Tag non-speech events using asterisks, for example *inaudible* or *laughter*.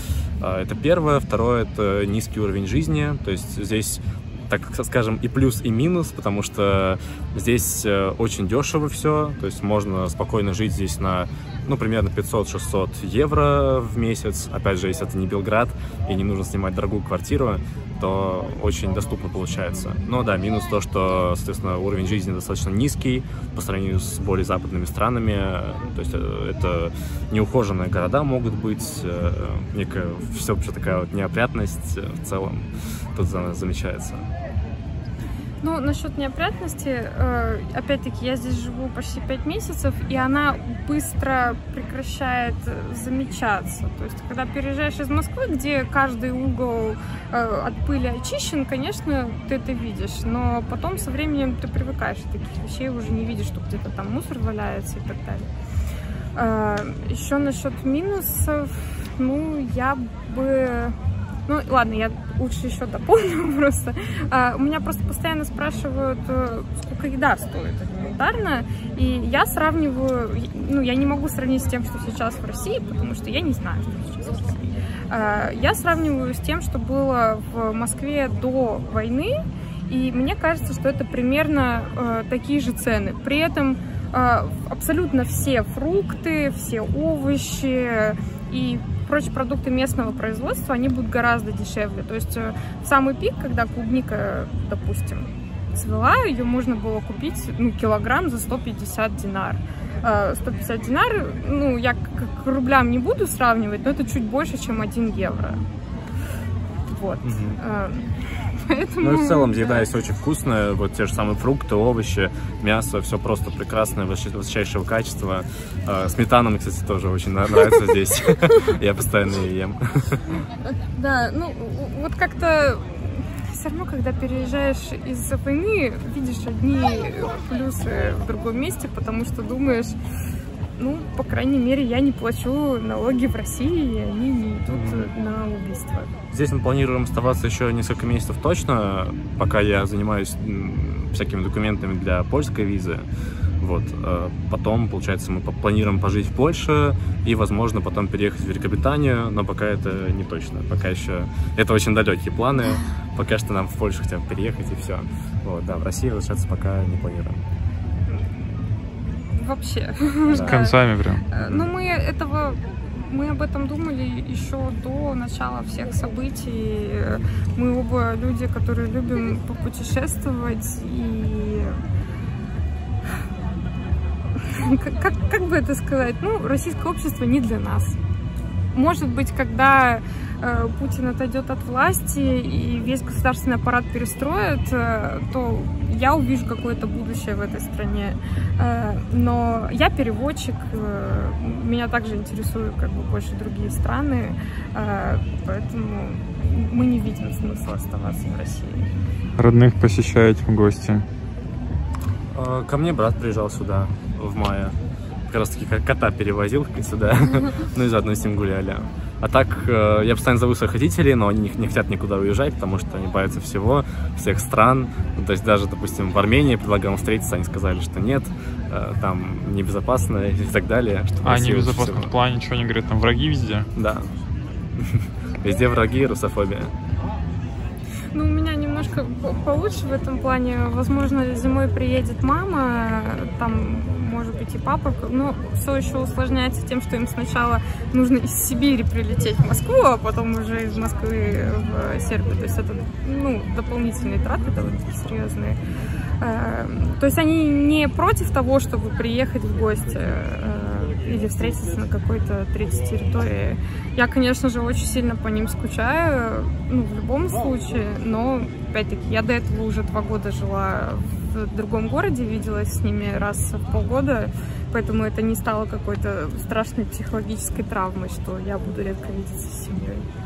Э, Это первое. Второе – это низкий уровень жизни. То есть здесь так скажем, и плюс, и минус, потому что здесь э, очень дешево все, то есть можно спокойно жить здесь на, ну, примерно 500-600 евро в месяц. Опять же, если это не Белград и не нужно снимать дорогую квартиру, то очень доступно получается. Но да, минус то, что, соответственно, уровень жизни достаточно низкий по сравнению с более западными странами. То есть э, это неухоженные города могут быть, э, некая всеобщая такая вот неопрятность в целом тут замечается. Ну, насчет неопрятности, э, опять-таки, я здесь живу почти 5 месяцев, и она быстро прекращает замечаться. То есть, когда переезжаешь из Москвы, где каждый угол э, от пыли очищен, конечно, ты это видишь, но потом со временем ты привыкаешь, таких вещей уже не видишь, что где-то там мусор валяется и так далее. Э, еще насчет минусов, ну, я бы ну, ладно, я лучше еще дополню *laughs* просто. А, у меня просто постоянно спрашивают, э, сколько еда стоит элементарно, и я сравниваю, ну, я не могу сравнить с тем, что сейчас в России, потому что я не знаю, что сейчас в России. А, я сравниваю с тем, что было в Москве до войны, и мне кажется, что это примерно э, такие же цены. При этом э, абсолютно все фрукты, все овощи и прочие продукты местного производства, они будут гораздо дешевле. То есть э, в самый пик, когда клубника, допустим, цвела, ее можно было купить ну, килограмм за 150 динар. 150 э, динар, ну, я к рублям не буду сравнивать, но это чуть больше, чем 1 евро. Вот. Угу. Поэтому, ну и в целом еда есть очень вкусная, вот те же самые фрукты, овощи, мясо, все просто прекрасное, высочайшего качества. А, сметана мне, кстати, тоже очень нравится здесь. *laughs* Я постоянно ее ем. Да, ну вот как-то все равно, когда переезжаешь из-за войны, видишь одни плюсы в другом месте, потому что думаешь, ну, по крайней мере, я не плачу налоги в России, и они не идут mm. на убийство. Здесь мы планируем оставаться еще несколько месяцев точно, пока я занимаюсь всякими документами для польской визы. Вот. А потом, получается, мы планируем пожить в Польше и, возможно, потом переехать в Великобританию, но пока это не точно. Пока еще... Это очень далекие планы. Пока что нам в Польшу хотя бы переехать и все. Вот, да, в России возвращаться пока не планируем вообще. *laughs* С концами прям. Э, ну, мы этого мы об этом думали еще до начала всех событий. Мы оба люди, которые любим попутешествовать и *sighs* как, как, как бы это сказать? Ну, российское общество не для нас. Может быть, когда Путин отойдет от власти и весь государственный аппарат перестроит, э, то я увижу какое-то будущее в этой стране. Э, но я переводчик, э, меня также интересуют как бы больше другие страны, э, поэтому мы не видим смысла оставаться в России. Родных посещаете в гости? Э, ко мне брат приезжал сюда в мае как раз таки кота перевозил *laughs* сюда, *laughs* ну и заодно с ним гуляли. А так, э, я постоянно зову своих родителей, но они не хотят никуда уезжать, потому что они боятся всего, всех стран. Ну, то есть даже, допустим, в Армении предлагал встретиться, они сказали, что нет, э, там небезопасно *laughs* и так далее. а, небезопасно в плане, что они говорят, там враги везде? Да. *laughs* Везде враги, русофобия. Ну, у меня немножко получше в этом плане. Возможно, зимой приедет мама, там может быть и папа, но все еще усложняется тем, что им сначала нужно из Сибири прилететь в Москву, а потом уже из Москвы в Сербию. То есть это ну, дополнительные траты довольно серьезные. Эм, то есть они не против того, чтобы приехать в гости э, или встретиться на какой-то третьей территории. Я, конечно же, очень сильно по ним скучаю, ну, в любом случае, но, опять-таки, я до этого уже два года жила в другом городе, виделась с ними раз в полгода, поэтому это не стало какой-то страшной психологической травмой, что я буду редко видеться с семьей.